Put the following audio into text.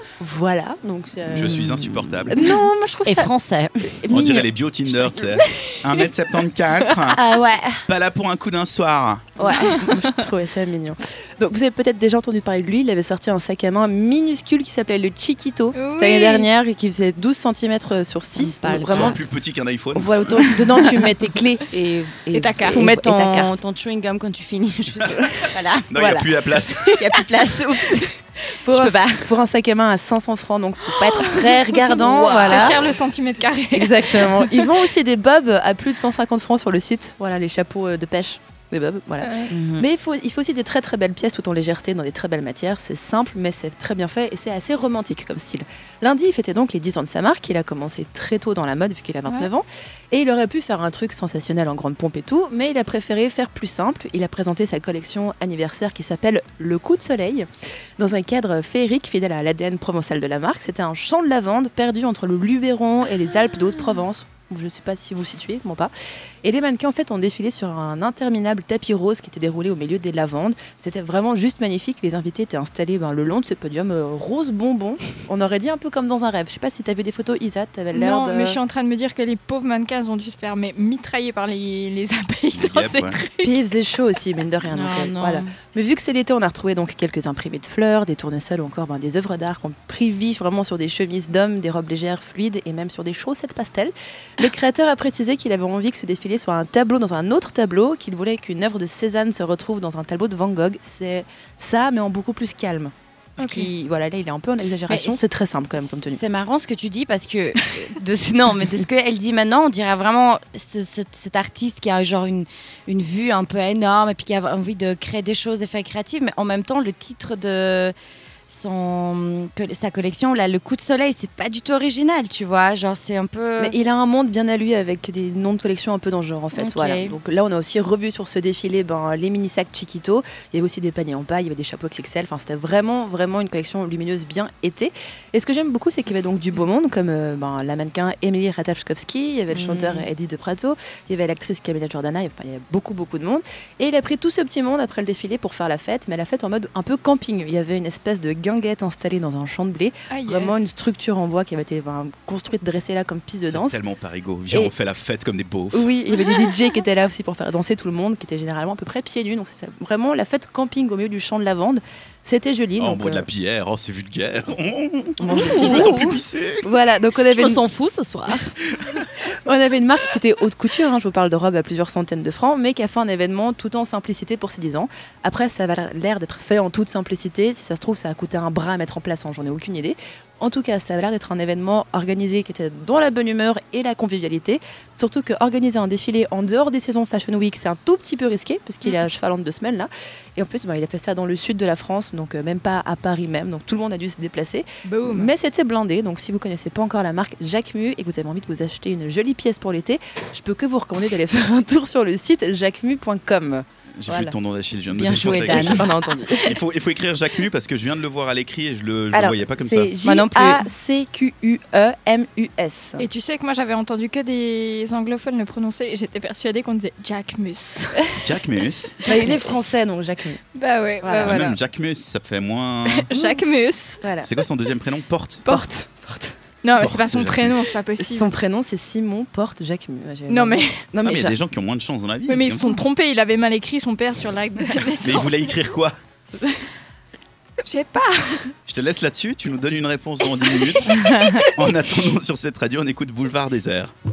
Voilà, donc. euh, Je suis insupportable. Non, moi je trouve Et ça. français. On mignon. dirait les bio Tinder, tu sais. 1m74, Ah ouais, pas là pour un coup d'un soir. ouais. Moi, je trouvais ça mignon. Donc vous avez peut-être déjà entendu parler de lui. Il avait sorti un sac à main minuscule qui s'appelait le Chiquito cette Oui. année dernière et qui faisait 12 cm sur 6. Pas donc le vraiment. Soit plus petit qu'un iPhone. Voilà, autant- dedans tu mets tes clés et, Et ta carte. Pour mettre Et ta ton- carte. ton chewing gum quand tu finis. juste- Voilà. Non, il n'y voilà. a plus la place. Il n'y a plus de place. Oups. pour Je un peux pas. pour un sac à main à 500 francs, donc faut pas être très regardant. Wow. voilà. C'est cher le centimètre carré. Exactement. Ils vendent aussi des bobs à plus de 150 francs sur le site. Voilà, les chapeaux euh, de pêche, des bobs, voilà. Euh, Mm. Mhm. Mais il faut, il faut aussi des très très belles pièces tout en légèreté, dans des très belles matières. C'est simple, mais c'est très bien fait et c'est assez romantique comme style. Lundi, il fêtait donc les 10 ans de sa marque. Il a commencé très tôt dans la mode, vu qu'il a 29 ans. Et il aurait pu faire un truc sensationnel en grande pompe et tout, mais il a préféré faire plus simple. Il a présenté sa collection anniversaire qui s'appelle Le coup de soleil, dans un cadre féerique fidèle à l'ADN provençal de la marque. C'était un champ de lavande perdu entre le Luberon et les Alpes de Haute-Provence. Je ne sais pas si vous situez, bon pas. Et les mannequins, en fait, ont défilé sur un interminable tapis rose qui était déroulé au milieu des lavandes. C'était vraiment juste magnifique. Les invités étaient installés ben, le long de ce podium euh, rose bonbon. On aurait dit un peu comme dans un rêve. Je sais pas si tu as vu des photos, Isa, tu avais l'air Non, de... mais je suis en train de me dire que les pauvres mannequins ils ont dû se faire mais, mitrailler par les, les abeilles Les dans guêpes, ces ouais. trucs. Puis il faisait chaud aussi, mine de rien. donc, Non, euh, non. Voilà. Mais vu que c'est l'été, on a retrouvé donc quelques imprimés de fleurs, des tournesols ou encore ben, des œuvres d'art qu'on prit vie vraiment sur des chemises d'hommes, des robes légères, fluides et même sur des chaussettes pastel. Le créateur a précisé qu'il avait envie que ce défilé soit un tableau dans un autre tableau, qu'il voulait qu'une œuvre de Cézanne se retrouve dans un tableau de Van Gogh. C'est ça, mais en beaucoup plus calme. Ce Ok. qui, voilà, là, il est un peu en exagération. Mais C'est très simple quand même comme tenue. C'est marrant ce que tu dis parce que euh, de ce, non, mais de ce qu'elle dit maintenant, on dirait vraiment ce- ce- cet artiste qui a genre une, une vue un peu énorme et puis qui a envie de créer des choses et faire créative, mais en même temps le titre de son que- sa collection là, le coup de soleil, c'est pas du tout original, tu vois, genre c'est un peu. Mais il a un monde bien à lui avec des noms de collections un peu dans ce genre en fait. Ok. Voilà. Donc là, on a aussi revu sur ce défilé ben, les mini sacs Chiquito. Il y avait aussi des paniers en paille, il y avait des chapeaux XXL. Enfin, c'était vraiment, vraiment une collection lumineuse bien été. Et ce que j'aime beaucoup, c'est qu'il y avait donc du beau monde comme euh, ben, la mannequin Emily Ratajkowski, il y avait le Mhm. chanteur Eddie De Prato, il y avait l'actrice Camilla Jordana. Il y avait- enfin, il y avait beaucoup, beaucoup de monde. Et il a pris tout ce petit monde après le défilé pour faire la fête, mais la fête en mode un peu camping. Il y avait une espèce de guinguette installée dans un champ de blé, Ah, yes. vraiment une structure en bois qui avait été ben, construite, dressée là comme piste de C'est danse. tellement parigo. Viens, Et- on fait la fête comme des beaufs. Oui, il y avait des DJ qui étaient là aussi pour faire danser tout le monde, qui étaient généralement à peu près pieds nus. Donc c'est ça, vraiment la fête camping au milieu du champ de lavande. C'était joli. Oh, on donc, boit de euh, la bière, oh, c'est vulgaire. on mange des Je petits me bouts. sens plus pissé. Voilà, donc on je avait, me une, sens fou ce soir. on avait une marque qui était haute couture, hein, je vous parle de robes à plusieurs centaines de francs, mais qui a fait un événement tout en simplicité pour ses 10 ans. Après, ça a l'air d'être fait en toute simplicité. Si ça se trouve, ça a coûté un bras à mettre en place, hein, j'en ai aucune idée. En tout cas, ça a l'air d'être un événement organisé qui était dans la bonne humeur et la convivialité. Surtout que organiser un défilé en dehors des saisons Fashion Week, c'est un tout petit peu risqué, parce qu'il est à cheval entre deux semaines là. Et en plus, bah, il a fait ça dans le sud de la France, donc euh, même pas à Paris même. Donc tout le monde a dû se déplacer. Boom. Mais c'était blindé, donc si vous connaissez pas encore la marque Jacquemus et que vous avez envie de vous acheter une jolie pièce pour l'été, je peux que vous recommander d'aller faire un tour sur le site jacquemus.com. J'ai Voilà. plus ton nom d'Achille, je viens de Bien me défoncer joué, avec Dan. ça. On a entendu. Il faut, il faut écrire Jacques Mu parce que je viens de le voir à l'écrit et je le, je le Alors, voyais pas comme ça. c'est Moi non plus. E J-A-C-Q-U-E-M-U-S. Et tu sais que moi j'avais entendu que des anglophones le prononcer et j'étais persuadée qu'on disait Jackmus. Jacques Mus. Bah, il est français donc Jacquemus. bah Voilà. ouais, bah Ah, voilà. Même Jacques Mus, ça fait moins. Jackmus. Voilà. C'est quoi son deuxième prénom Porte. Porte. Non, mais Porte, c'est pas son Jacquemus. prénom, c'est pas possible. Son prénom c'est Simon Porte Jacquemus. Ouais, j'ai- Non, mais, non Ah, mais, mais il y a Ja- des gens qui ont moins de chance dans la vie. oui, mais ils c'est se comme sont trompés, il avait mal écrit son père sur l'acte de la naissance. ça. Mais ils voulaient écrire quoi Je sais pas. Je te laisse là-dessus, tu nous donnes une réponse dans 10 minutes. en attendant, sur cette radio, on écoute Boulevard Désert.